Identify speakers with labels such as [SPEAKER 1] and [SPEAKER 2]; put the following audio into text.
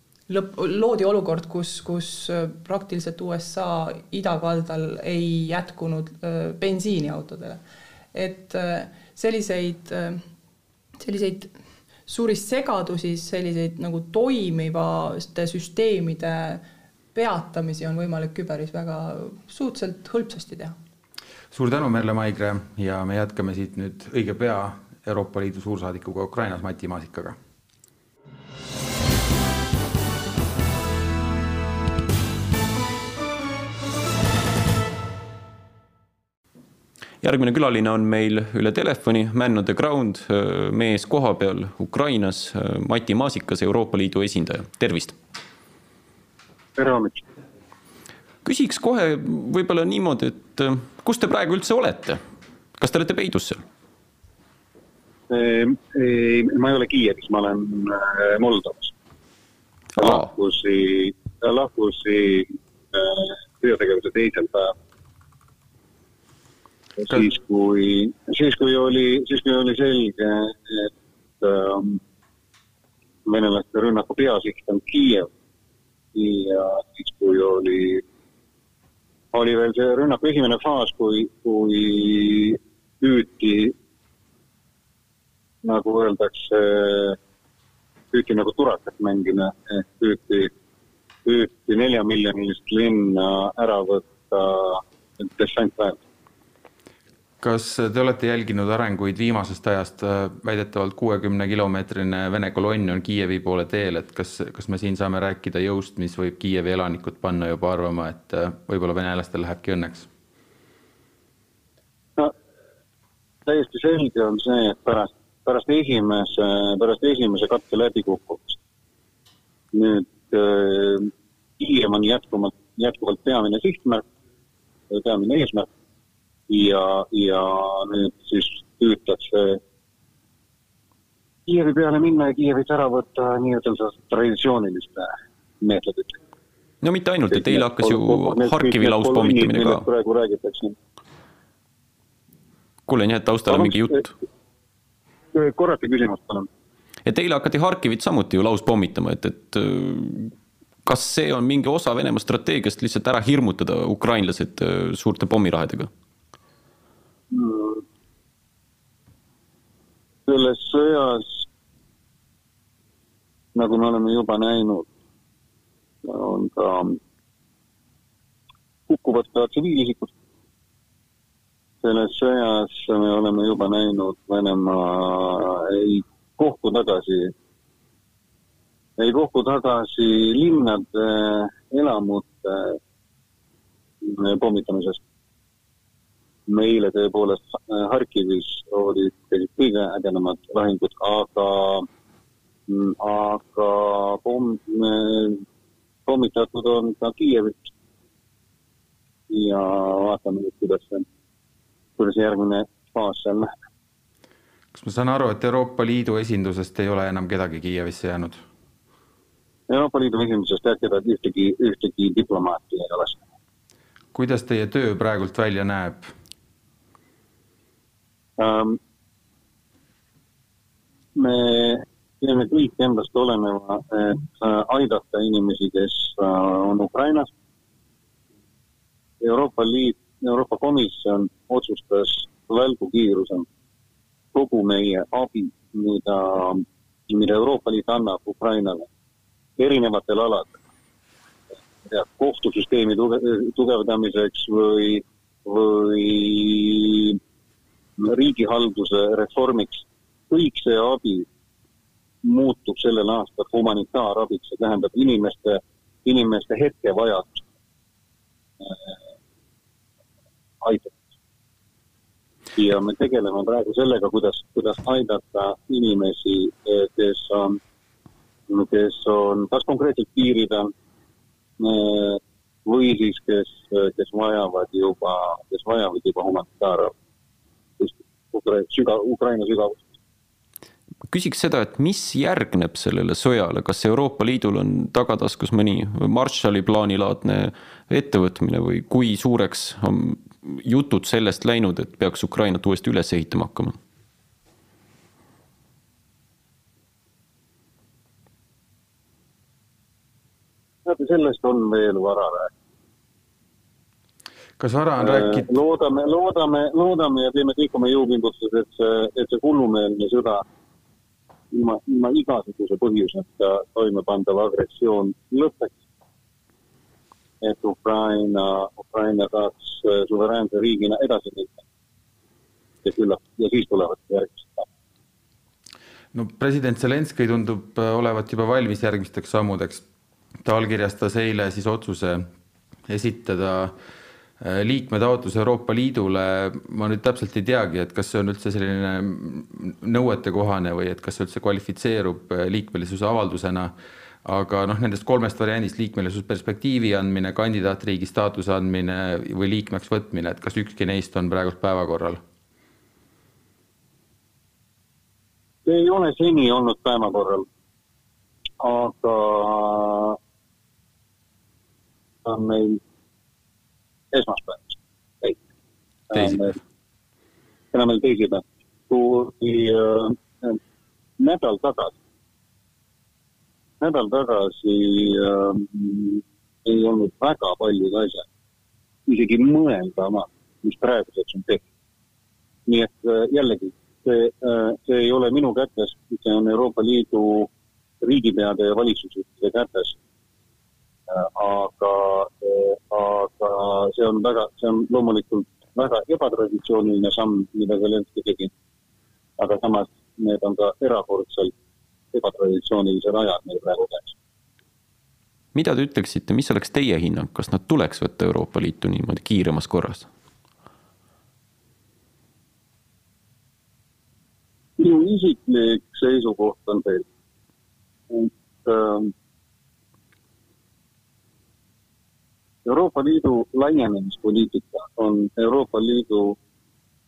[SPEAKER 1] lõpp, loodi olukord, kus, kus äh, praktiliselt USA idakaldal ei jätkunud äh, bensiini autodele. et äh, selliseid, selliseid suuri segadusi, selliseid nagu toimivate süsteemide peatamisi on võimalik küberis väga suhteliselt hõlpsasti teha.
[SPEAKER 2] suur tänu, Merle Maigre ja me jätkame siit nüüd õige pea Euroopa Liidu suursaadikuga Ukrainas, Mati Maasikaga
[SPEAKER 3] järgmine külaline on meil üle telefoni, Man on the ground, mees kohapeal Ukrainas, Mati Maasikas, Euroopa Liidu esindaja, tervist.
[SPEAKER 4] Tere hommikust.
[SPEAKER 3] küsiks kohe võib-olla niimoodi, et kus te praegu üldse olete, kas te olete peidus seal?
[SPEAKER 4] ei, ma ei ole Kiievis, ma olen äh, Moldovas. lahkusin, lahkusin sõjategevuse äh, teisel päeval siis kui, siis kui oli, siis kui oli selge, et ähm, venelaste rünnaku peasiht on Kiiev ja siis, kui oli, oli veel see rünnaku esimene faas, kui, kui püüti, nagu öeldakse, püüti nagu turakat mängida, ehk püüti, püüti neljamiljonilist linna ära võtta dessantväelt
[SPEAKER 2] kas te olete jälginud arenguid viimasest ajast, väidetavalt kuuekümne kilomeetrine Vene kolonn on Kiievi poole teel, et kas, kas me siin saame rääkida jõust, mis võib Kiievi elanikud panna juba arvama, et võib-olla venelastel lähebki õnneks?
[SPEAKER 4] täiesti selge on see, et pärast, pärast esimese, pärast esimese katse läbikukkumist. Nüüd äh, Kiiev on jätkuvalt, jätkuvalt peamine sihtmärk, peamine eesmärk ja, ja nüüd siis püütakse Kiievi peale minna ja Kiievit ära võtta nii-ütelda traditsiooniliste meetoditega.
[SPEAKER 3] no mitte ainult, et eile hakkas ju Harkivi lauspommitamine ka.
[SPEAKER 4] praegu räägitakse.
[SPEAKER 3] kuulen jah, et taustal on mingi jutt.
[SPEAKER 4] korrake küsimust, palun.
[SPEAKER 3] et eile hakati Harkivit samuti ju lauspommitama, et, et kas see on mingi osa Venemaa strateegiast lihtsalt ära hirmutada ukrainlased suurte pommirahadega
[SPEAKER 4] mm.? Selles sõjas, nagu me oleme juba näinud, on ka hukkuvad ka tsiviilisikud. selles sõjas me oleme juba näinud, Venemaa ei kohku tagasi, ei kohku tagasi linnade, elamute pommitamisest meile tõepoolest äh, Harkivis olid kõige ägedamad lahingud, aga, mm, aga pomm, äh, pommitatud on ka Kiievit. ja vaatame nüüd, kuidas see, kuidas järgmine faas seal läheb.
[SPEAKER 2] kas ma saan aru, et Euroopa Liidu esindusest ei ole enam kedagi Kiievisse jäänud?
[SPEAKER 4] Euroopa Liidu esindusest jah, kedagi, ühtegi, ühtegi diplomaati ei ole.
[SPEAKER 2] kuidas teie töö praegult välja näeb?
[SPEAKER 4] Ähm, me teeme kõik endast oleneva, et äh, aidata inimesi, kes äh, on Ukrainas. Euroopa Liit, Euroopa Komisjon otsustas välgukiirusel kogu meie abi, mida, mida Euroopa Liit annab Ukrainale erinevatel aladel. kohtusüsteemi tuge, tugevdamiseks või, või riigihalduse reformiks, kõik see abi muutub sellel aastal humanitaarabiks, see tähendab inimeste, inimeste hetkevajadust. Äh, aitamist. ja me tegeleme praegu sellega, kuidas, kuidas aidata inimesi, kes on, kes on kas konkreetselt piiri peal äh, või siis, kes, kes vajavad juba, kes vajavad juba humanitaarabi sügav, Ukraina sügavust.
[SPEAKER 3] küsiks seda, et mis järgneb sellele sõjale, kas Euroopa Liidul on tagataskus mõni Marshalli plaanilaadne ettevõtmine või kui suureks on jutud sellest läinud, et peaks Ukrainat uuesti üles ehitama hakkama?
[SPEAKER 4] teate, sellest on veel vara rääkida
[SPEAKER 2] kas vara on rääkinud?
[SPEAKER 4] Äh, loodame, loodame, loodame ja teeme kõik oma jõupingutused, et see, et see hullumeelne sõda ilma, ilma igasuguse põhjuseta toimepandav agressioon lõpeks. et Ukraina, Ukraina saaks äh, suveräänse riigina edasi minna. ja küllap, ja siis tulevad järgmised
[SPEAKER 2] no president Zelenskõi tundub äh, olevat juba valmis järgmisteks sammudeks. ta allkirjastas eile siis otsuse esitada Äh, liikmetaotlus Euroopa Liidule, ma nüüd täpselt ei teagi, et kas see on üldse selline nõuetekohane või et kas see üldse kvalifitseerub äh, liikmelisuse avaldusena. aga noh, nendest kolmest variandist liikmelisuusperspektiivi andmine, kandidaatriigi staatuse andmine või liikmeks võtmine, et kas ükski neist on praegult päevakorral?
[SPEAKER 4] ei ole seni olnud päevakorral, aga on meil esmaspäevast kõik. täna meil teisipäev, kui äh, nädal tagasi, nädal tagasi äh, ei olnud väga paljud asjad isegi mõeldama, mis praeguseks on tehtud. nii et äh, jällegi, see äh,, see ei ole minu kätes, see on Euroopa Liidu riigipeade ja valitsusjuhtide kätes äh,. Aga äh, aga see on väga, see on loomulikult väga ebatraditsiooniline samm, mida Zelenskõi tegi. aga samas need on ka erakordselt ebatraditsioonilised ajad meil praegu käes.
[SPEAKER 3] mida te ütleksite, mis oleks teie hinnang, kas nad tuleks võtta Euroopa Liitu niimoodi kiiremas korras?
[SPEAKER 4] minu isiklik seisukoht on see, et äh, Euroopa Liidu laienemispoliitika on Euroopa Liidu